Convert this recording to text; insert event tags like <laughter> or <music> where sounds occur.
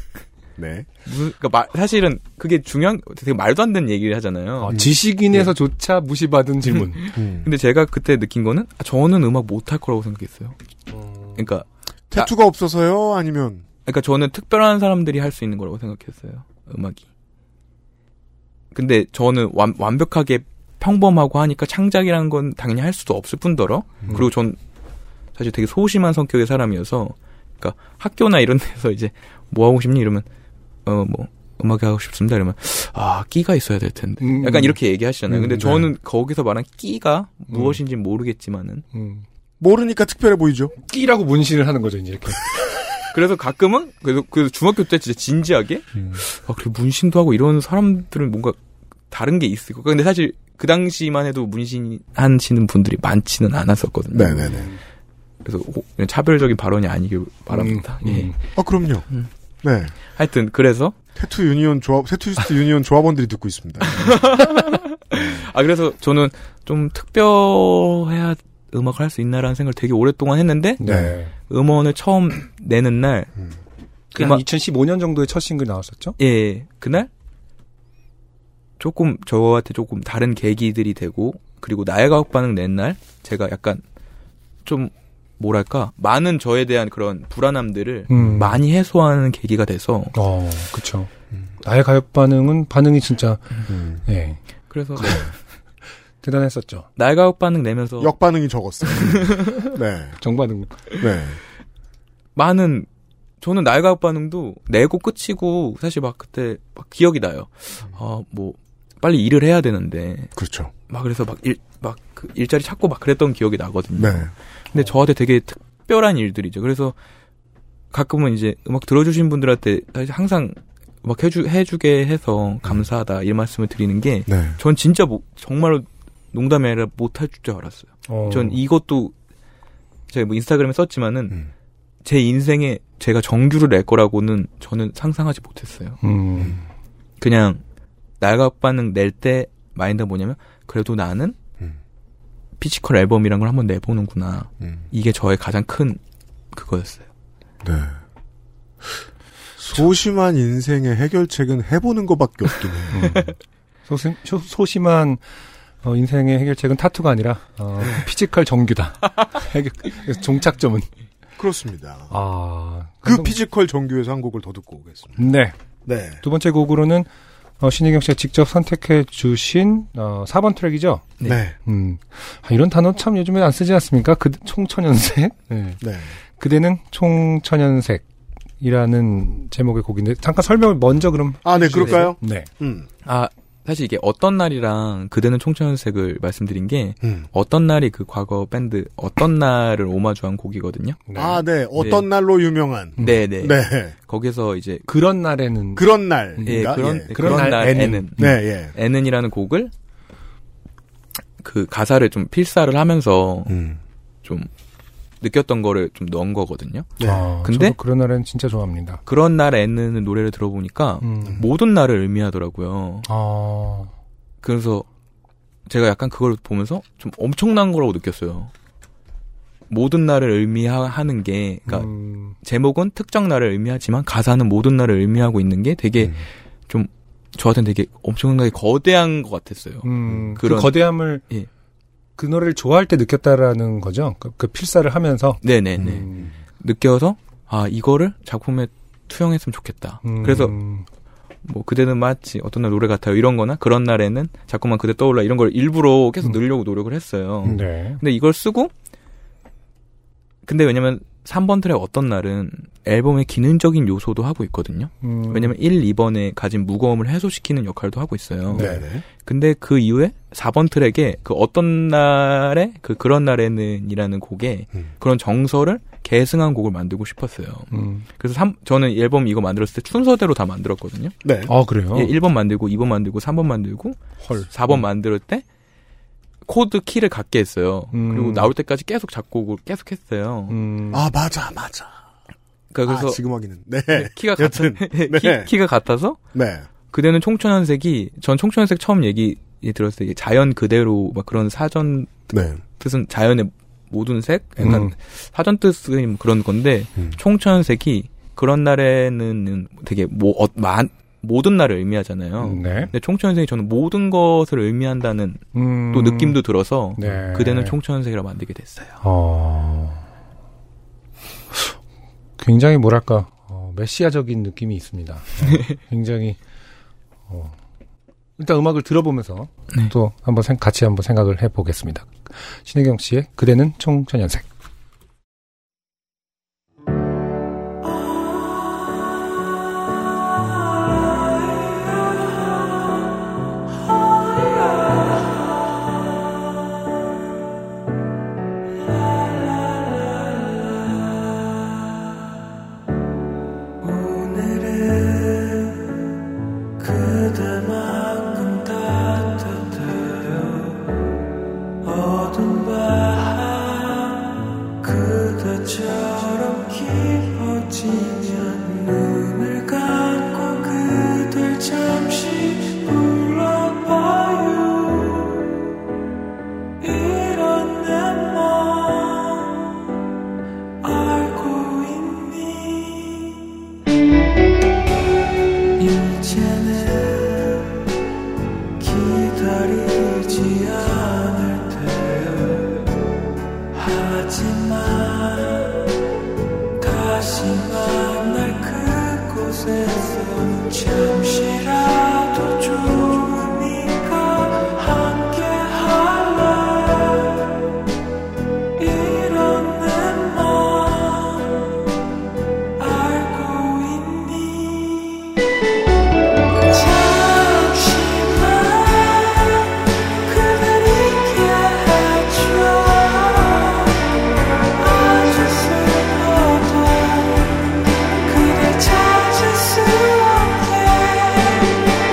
네. 무슨 그러니까 말- 사실은 그게 중요한 되게 말도 안 되는 얘기를 하잖아요. 음. 네. 지식인에서조차 무시받은 질문. 근데 제가 그때 느낀 거는 아, 저는 음악 못 할 거라고 생각했어요. 음. 그러니까 태투가 없어서요? 아니면 그러니까 저는 특별한 사람들이 할 수 있는 거라고 생각했어요. 음악이. 근데 저는 완, 완벽하게 평범하고 하니까 창작이라는 건 당연히 할 수도 없을 뿐더러 음. 그리고 전 사실 되게 소심한 성격의 사람이어서 그러니까 학교나 이런 데서 이제 뭐 하고 싶니 이러면 어 뭐 음악에 하고 싶습니다 이러면 아 끼가 있어야 될 텐데 음. 약간 이렇게 얘기하시잖아요. 근데 음, 네. 음. 저는 거기서 말한 끼가 무엇인지 모르겠지만은 모르니까 특별해 보이죠. 끼라고 문신을 하는 거죠 이제 이렇게. 그래서 가끔은 그래서, 그래서 중학교 때 진짜 진지하게 음. 아 그래 문신도 하고 이런 사람들은 뭔가 다른 게 있을 거. 근데 사실 그 당시만 해도 문신 하시는 분들이 많지는 않았었거든요. 네네네. 그래서 오- 그냥 차별적인 발언이 아니길 바랍니다. 예. 아 그럼요. 네. 하여튼 그래서 태투 유니온 조합 태투리스트 유니온 조합원들이 듣고 있습니다. 아 그래서 저는 좀 특별해야 음악을 할 수 있나라는 생각을 되게 오랫동안 했는데 네. 음원을 처음 내는 날 그냥 2015년 정도에 첫 싱글 나왔었죠? 예, 그날 조금 저한테 조금 다른 계기들이 되고 그리고 나의 가혹 반응 낸 날 제가 약간 좀 뭐랄까 많은 저에 대한 그런 불안함들을 음. 많이 해소하는 계기가 돼서 어, 그쵸. 나의 가역 반응은 반응이 진짜 음. 예 그래서 대단했었죠. 네. 나의 가혹 반응 내면서 역 반응이 적었어요. 네. 정반응. 네. 많은 저는 나의 가혹 반응도 내고 끝이고 사실 막 그때 막 기억이 나요. 아뭐 빨리 일을 해야 되는데 그렇죠. 막 그래서 막 일 막 그 일자리 찾고 막 그랬던 기억이 나거든요. 네. 근데 저한테 되게 특별한 일들이죠. 그래서 가끔은 이제 음악 들어주신 분들한테 사실 항상 음악 해주 해주게 해서 감사하다 이 말씀을 드리는 게 전 네. 진짜 뭐, 정말로 농담이 아니라 못할 줄 알았어요. 어. 전 이것도 제가 뭐 인스타그램에 썼지만은 음. 음. 제 인생에 제가 정규를 낼 거라고는 저는 상상하지 못했어요. 음. 그냥 날각 반응 낼 때 마인드가 뭐냐면 그래도 나는 피지컬 앨범이란 걸 한번 내보는구나. 이게 저의 가장 큰 그거였어요. 음. 네. 소심한 인생의 해결책은 해보는 것밖에 없긴 해요. 소심, 소, 소심한 어, 인생의 해결책은 타투가 아니라 어, 피지컬 정규다. <laughs> 해결, 그래서 종착점은 그렇습니다. 아 그 피지컬 정규에서 한 곡을 더 듣고 오겠습니다. 네. 네. 두 번째 곡으로는 어, 신혜경 씨가 직접 선택해 주신 어, 4번 트랙이죠. 네. 음, 아, 이런 단어 참 요즘에 안 쓰지 않습니까? 그 총천연색. 네. 네. 그대는 총천연색이라는 제목의 곡인데 잠깐 설명을 먼저 그럼. 아, 네, 그럴까요? 해주시겠어요? 네. 음. 아 사실 이게 어떤 날이랑 그대는 총천연색을 말씀드린 게 음. 어떤 날이 그 과거 밴드 어떤 날을 오마주한 곡이거든요. 아, 네. 어떤 네. 날로 유명한. 네네. 네. 거기서 이제 그런 날에는 그런 날. 예, 그런, 예. 그런 날에는 네, 예. 애는이라는 곡을 그 가사를 좀 필사를 하면서 좀 느꼈던 거를 좀 넣은 거거든요. 예. 네. 네. 아, 근데 저도 그런 날에는 진짜 좋아합니다. 그런 날 애는 노래를 들어보니까 음. 모든 날을 의미하더라고요. 아, 그래서 제가 약간 그걸 보면서 좀 엄청난 거라고 느꼈어요. 모든 날을 의미하는 게, 음. 그러니까 뭐, 제목은 특정 날을 의미하지만 가사는 모든 날을 의미하고 있는 게 음. 되게 좀 저한테는 되게 엄청나게 거대한 것 같았어요. 음, 그 그런- 거대함을 예. 그 노래를 좋아할 때 느꼈다라는 거죠. 그, 그 필사를 하면서. 네네네. 음. 느껴서 아 이거를 작품에 투영했으면 좋겠다. 음. 그래서 뭐 그대는 마치 어떤 날 노래 같아요 이런거나 그런 날에는 자꾸만 그대 떠올라 이런 걸 일부러 음. 계속 늘려고 노력을 했어요. 네. 근데 이걸 쓰고 근데 왜냐면 3번 트랙 어떤 날은 앨범의 기능적인 요소도 하고 있거든요. 음. 왜냐면 1, 2번에 가진 무거움을 해소시키는 역할도 음. 하고 있어요. 네네. 근데 그 이후에 4번 트랙에 그 어떤 날에 그 그런 날에는이라는 곡에 음. 그런 정서를 계승한 곡을 만들고 싶었어요. 음. 그래서 삼- 저는 이 앨범 이거 만들었을 때 순서대로 다 만들었거든요. 네. 어, 아, 그래요? 어. 예, 1번 만들고 2번 만들고 3번 만들고 헐. 4번 만들 때 코드 키를 갖게 했어요. 음. 그리고 나올 때까지 계속 작곡을 계속 했어요. 음. 아 맞아 맞아. 그러니까 그래서 아, 지금 확인은 네. 키가 여튼, 같은 네. <laughs> 키, 가 같아서 네. 그대는 총천 한색이 전 총천 한색 처음 얘기 들었을 때 이게 자연 그대로 막 그런 사전 네. 뜻은 자연의 모든 색 약간 음. 사전 뜻은 그런 건데 총천 한색이 그런 날에는 되게 뭐 어, 만- 모든 날을 의미하잖아요. 음. 근데 총천 한색이 저는 모든 것을 의미한다는 네. 음. 또 느낌도 들어서 네. 그대는 총천 한색이라 만들게 됐어요. 어. 굉장히 뭐랄까 어, 메시아적인 느낌이 있습니다. <laughs> 어, 굉장히 어, 일단 음악을 들어보면서 또 한번 생- 같이 한번 생각을 해보겠습니다. 신혜경 씨의 그대는 총천연색. 오늘은 그대만큼 따뜻해요 어둠 밤 그대처럼 깊어지면 눈을 감고 그댈 잠시 불러봐요 이런 내맘 알고 있니 이제는 기다리지 않을 테요 하지만 다시 만날 그곳에서 잠시라도 좋으니까 함께 할래 이런 내맘 알고 잠시만 그댈 잊게 해줘 아주 슬퍼도 그댈 찾을 수 없게